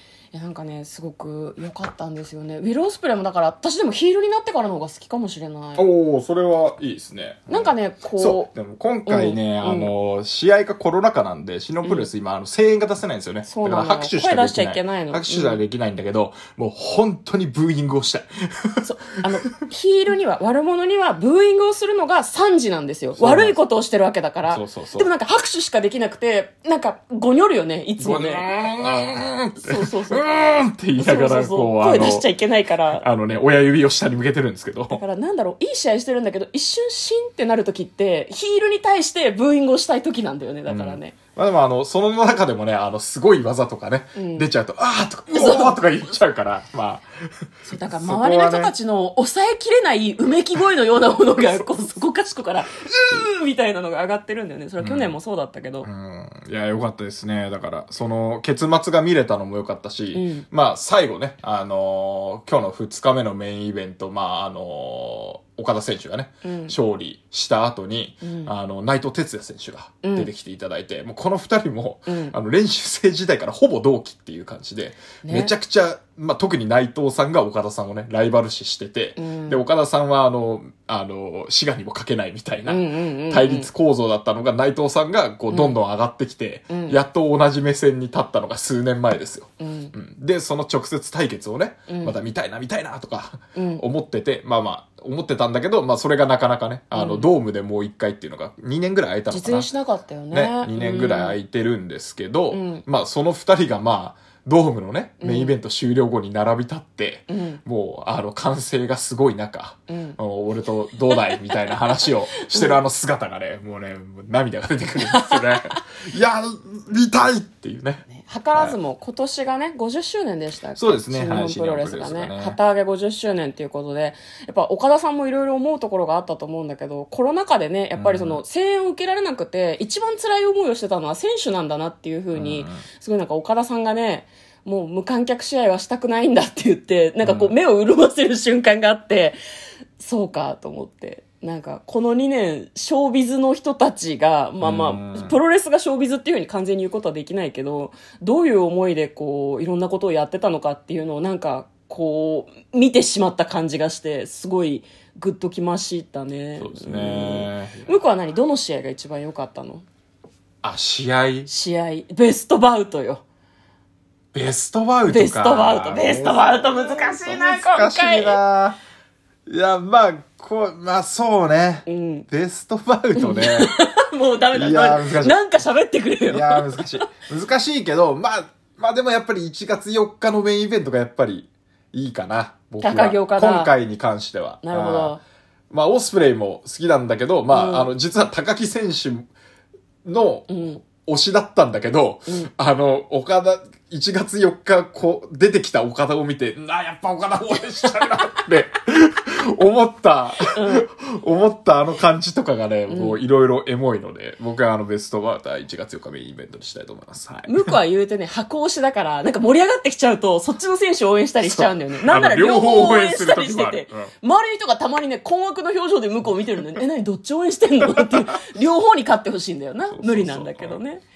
いやなんかねすごく良かったんですよねウィル・オスプレイもだから私でもヒールになってからの方が好きかもしれないおおそれはいいですね。なんかねそこう。でも今回うね、んあの、試合がコロナ禍なんで、シノプロレス今、あの、声援が出せないんですよね。そうなのだから拍手しかできない。声出しちゃいけないの拍手しかできないんだけど、もう本当にブーイングをしたい。そうあのヒールには悪者にはブーイングをするのが惨事なんですよそうなんです悪いことをしてるわけだからそうそうそうでもなんか拍手しかできなくてなんかごにょるよねいつもうねーんってそうそうそう うーんって言いなそがうら、そうこう、あ声出しちゃの、いけないからあのね、親指を下に向けてるんですけだ ど、からなんだろういい試合してるんだけど一瞬シンってなる時ってヒールに対してブーイングをしたい時なんだよねだからね、まあでもあの、その中でもね、あの、すごい技とかね、ん出ちゃうと、あーとか、うおーとか言っちゃうから、まそうだからそこは周ねりの人たちの抑えきれないうめき声のようなも のがこうそこかしこからうーみたいなのが上がってるんだよねそれは去年もそうだったけど、あ、うん、いや、よかったですね。だから、その、結末が見れたのもよかったし、うんまあ、最後ね、あのー今日の2日目のメインイベント、まあ、あのー岡田選手がね、うん勝利した後に、うんあの、内藤哲也選手が出てきていただいて、もうこの二人も、うんあの、練習生時代からほぼ同期っていう感じで、ねめちゃくちゃ、まあ、特に内藤さんが岡田さんをね、ライバル視してて、うんで、岡田さんは、あの、あの、滋賀にもかけないみたいな、うんうんうんうん対立構造だったのが、内藤さんが、こう、どんどん上がってきて、うんやっと同じ目線に立ったのが数年前ですよ。うんうんで、その直接対決をね、うんまた見たいな、見たいな、とかうん、思ってて、まあまあ、思ってたんだけど、まあ、それがなかなかね、あの、ドームでもう一回っていうのが、2年ぐらい空いたのか実な。現しなかったよねね、2年ぐらい空いてるんですけど、うんまあ、その2人が、まあ、ドームのね、うんメインイベント終了後に並び立って、うんもう、あの、歓声がすごい中、うんあの俺とどうだいみたいな話をしてるあの 姿がね、もうね、もう涙が出てくるんですよね。いや、見たいっていうね。ね図らずも今年がね、50周年でしたっけそうですね新日はい本プロレスが新日本プロレスがねね、旗揚げ50周年ということで、やっぱ岡田さんもいろいろ思うところがあったと思うんだけど、コロナ禍でね、やっぱりその声援を受けられなくて、一番辛い思いをしてたのは選手なんだなっていうふうに、すごいなんか岡田さんがね、もう無観客試合はしたくないんだって言って、なんかこう目を潤ませる瞬間があって、そうかと思って。なんか、この2年、ショービズの人たちが、まあまあ、うんプロレスがショービズっていうふうに完全に言うことはできないけど、どういう思いでこう、いろんなことをやってたのかっていうのをなんか、こう、見てしまった感じがして、すごい、グッときましたね。そうですね。うん。向こうは何どの試合が一番良かったのあ、試合、試合、ベストバウトよ。ベストバウトか。ベストバウト、ベストバウト難しいな、今難しい回。ないや、まあ、こう、まあそうね。んベストバウトね。 もうダメだ、いやダメーだ難しいなんか喋ってくれよ。い やー難しい。難しいけど、まあ、まあでもやっぱり1月4日のメインイベントがやっぱりいいかな。僕は高木岡田今回に関しては。なるほどあー。まあ、オスプレイも好きなんだけど、まあ、うんあの、実は高木選手のん推しだったんだけど、あの、岡田、1月4日、こう、出てきた岡田を見て、なあ、やっぱ岡田応援した いなって、思った、思ったあの感じとかがね、もういろいろエモいので、僕はあの、ベストバーター1月4日メインイベントにしたいと思います。はい。向こうは言うてね、箱推しだから、なんか盛り上がってきちゃうと、そっちの選手を応援したりしちゃうんだよね。そうなんならあの両両方方応応援援しすたるりし時てもあるて、周りの人がたまにね、困惑の表情で向こうを見てるのに、え、何どっち応援してんのって いう、両方に勝ってほしいんだよなう。そうそう無理なんだけどね。